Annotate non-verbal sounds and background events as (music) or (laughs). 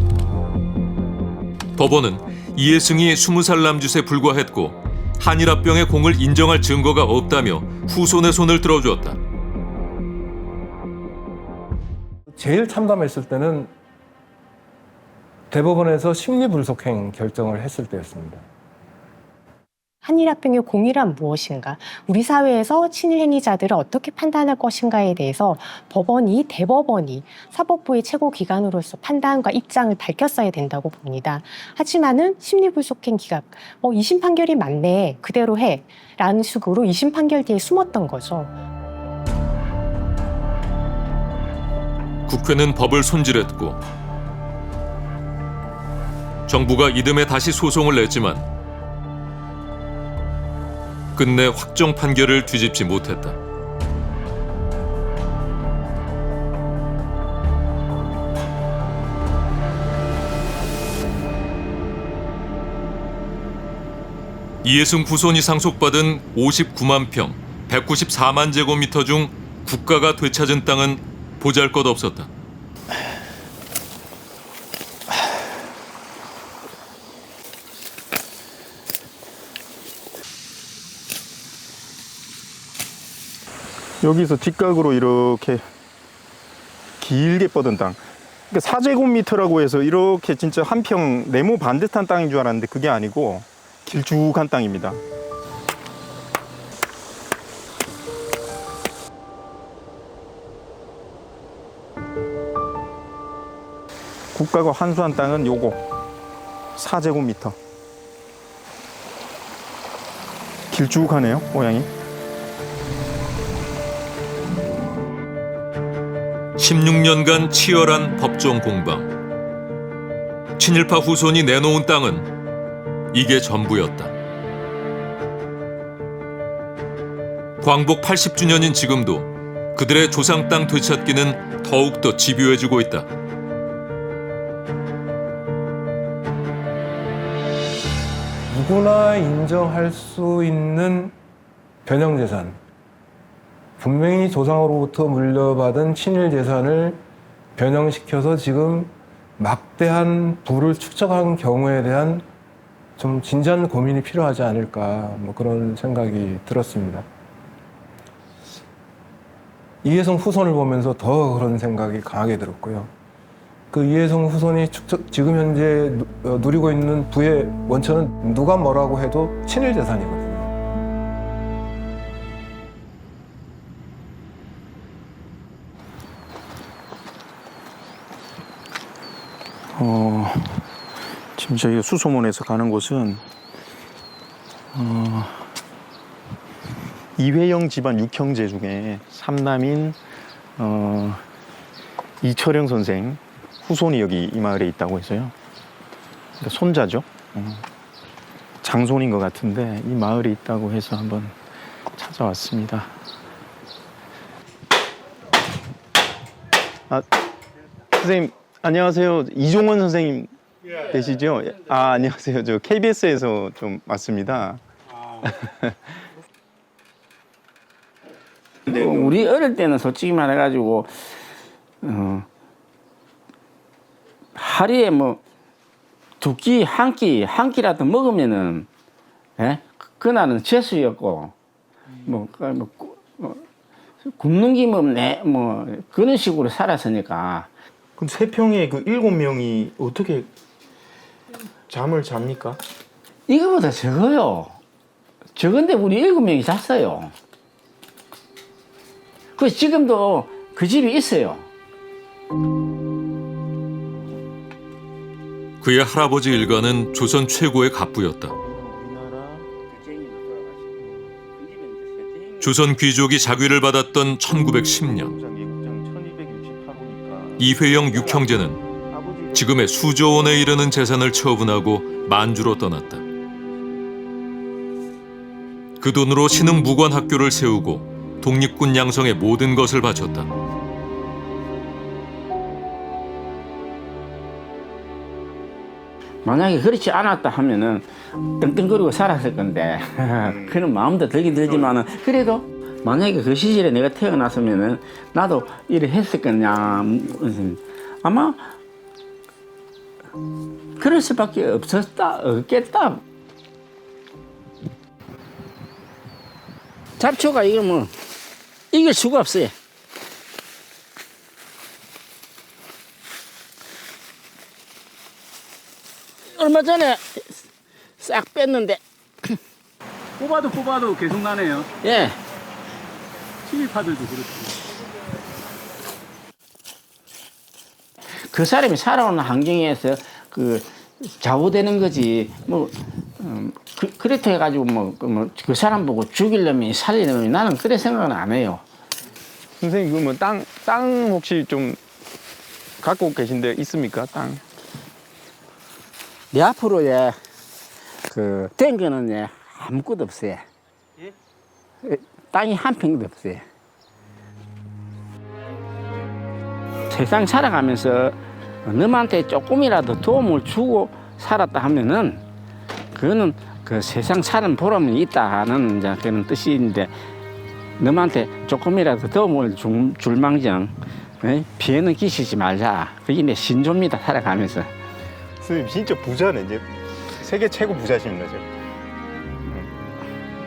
법원은 이해승이 20살 남짓에 불과했고 한일합병의 공을 인정할 증거가 없다며 후손의 손을 들어주었다. 제일 참담했을 때는 대법원에서 심리불속행 결정을 했을 때였습니다. 한일합병의 공이란 무엇인가? 우리 사회에서 친일 행위자들을 어떻게 판단할 것인가에 대해서 법원이 대법원이 사법부의 최고 기관으로서 판단과 입장을 밝혔어야 된다고 봅니다. 하지만은 심리불속행 기각, 어, 2심 판결이 맞네, 그대로 해, 라는 식으로 2심 판결 뒤에 숨었던 거죠. 국회는 법을 손질했고 정부가 이듬해 다시 소송을 냈지만 끝내 확정 판결을 뒤집지 못했다. 이해승 후손이 상속받은 59만 평, 194만 제곱미터 중 국가가 되찾은 땅은 보잘것 없었다. 여기서 뒷각으로 이렇게 길게 뻗은 땅. 그러니까 4제곱미터라고 해서 이렇게 진짜 한 평 네모 반듯한 땅인 줄 알았는데 그게 아니고 길쭉한 땅입니다. 국가가 환수한 땅은 요거 4제곱미터. 길쭉하네요, 모양이. 16년간 치열한 법정 공방. 친일파 후손이 내놓은 땅은 이게 전부였다. 광복 80주년인 지금도 그들의 조상 땅 되찾기는 더욱더 집요해지고 있다. 누구나 인정할 수 있는 변형재산. 분명히 조상으로부터 물려받은 친일 재산을 변형시켜서 지금 막대한 부를 축적한 경우에 대한 좀 진지한 고민이 필요하지 않을까 뭐 그런 생각이 들었습니다. 이해성 후손을 보면서 더 그런 생각이 강하게 들었고요. 그 이해성 후손이 축적, 지금 현재 누- 어, 누리고 있는 부의 원천은 누가 뭐라고 해도 친일 재산이거든요. 지금 저희가 수소문에서 가는 곳은 어, 이회영 집안 육형제 중에 삼남인 어, 이철영 선생 후손이 여기 이 마을에 있다고 해서요. 그러니까 손자죠. 어, 장손인 것 같은데 이 마을에 있다고 해서 한번 찾아왔습니다. 아, 선생님 안녕하세요. 이종원 선생님 되시죠? 아 안녕하세요. 저 KBS에서 좀 왔습니다. 어, 우리 어릴 때는 솔직히 말해가지고 어, 하루에 뭐 두 끼, 한 끼, 한 끼라도 먹으면은 예? 그날은 재수였고 뭐, 그, 뭐, 구- 뭐 굶는 김없네 뭐 그런 식으로 살았으니까 그럼 세 평에 그 일곱 명이 어떻게 잠을 잡니까? 이거보다 적어요. 적은데 우리 일곱 명이 잤어요. 그 지금도 그 집이 있어요. 그의 할아버지 일가는 조선 최고의 갑부였다. 조선 귀족이 자귀를 받았던 1910년 이회영 육형제는 지금의 수조 원에 이르는 재산을 처분하고 만주로 떠났다. 그 돈으로 신흥 무관 학교를 세우고 독립군 양성에 모든 것을 바쳤다. 만약에 그렇지 않았다 하면은 떵떵거리고 살았을 건데 (laughs) 그런 마음도 들긴 들지만은 그래도 만약에 그 시절에 내가 태어났으면은 나도 이래 했을 거냐 음, 아마 그럴 수밖에 없었다 없겠다 잡초가 이거 뭐 이길 수가 없어요. 얼마 전에 싹 뺐는데 뽑아도 뽑아도 계속 나네요. 예 시위파들도 그렇고. 그 사람이 살아오는 환경에서 그 좌우되는 거지 뭐 음, 그, 그렇다 해가지고 뭐그 사람 보고 죽이려면 살리려면 나는 그래 생각은 안 해요. 선생님 그 뭐 땅 땅 혹시 좀 갖고 계신데 있습니까? 땅. 내 앞으로 예, 그, 된 거는 예, 아무것도 없어요. 예, 땅이 한 평도 없어요. 세상 살아가면서 너한테 조금이라도 도움을 주고 살았다 하면은 그거는 그 세상 사는 보람이 있다 하는 이제 그런 뜻인데 너한테 조금이라도 도움을 줄, 줄망정 예? 피해는 끼치지 말자. 그게 내 신조입니다 살아가면서. 선생님 진짜 부자네 이제 세계 최고 부자십니다 지금.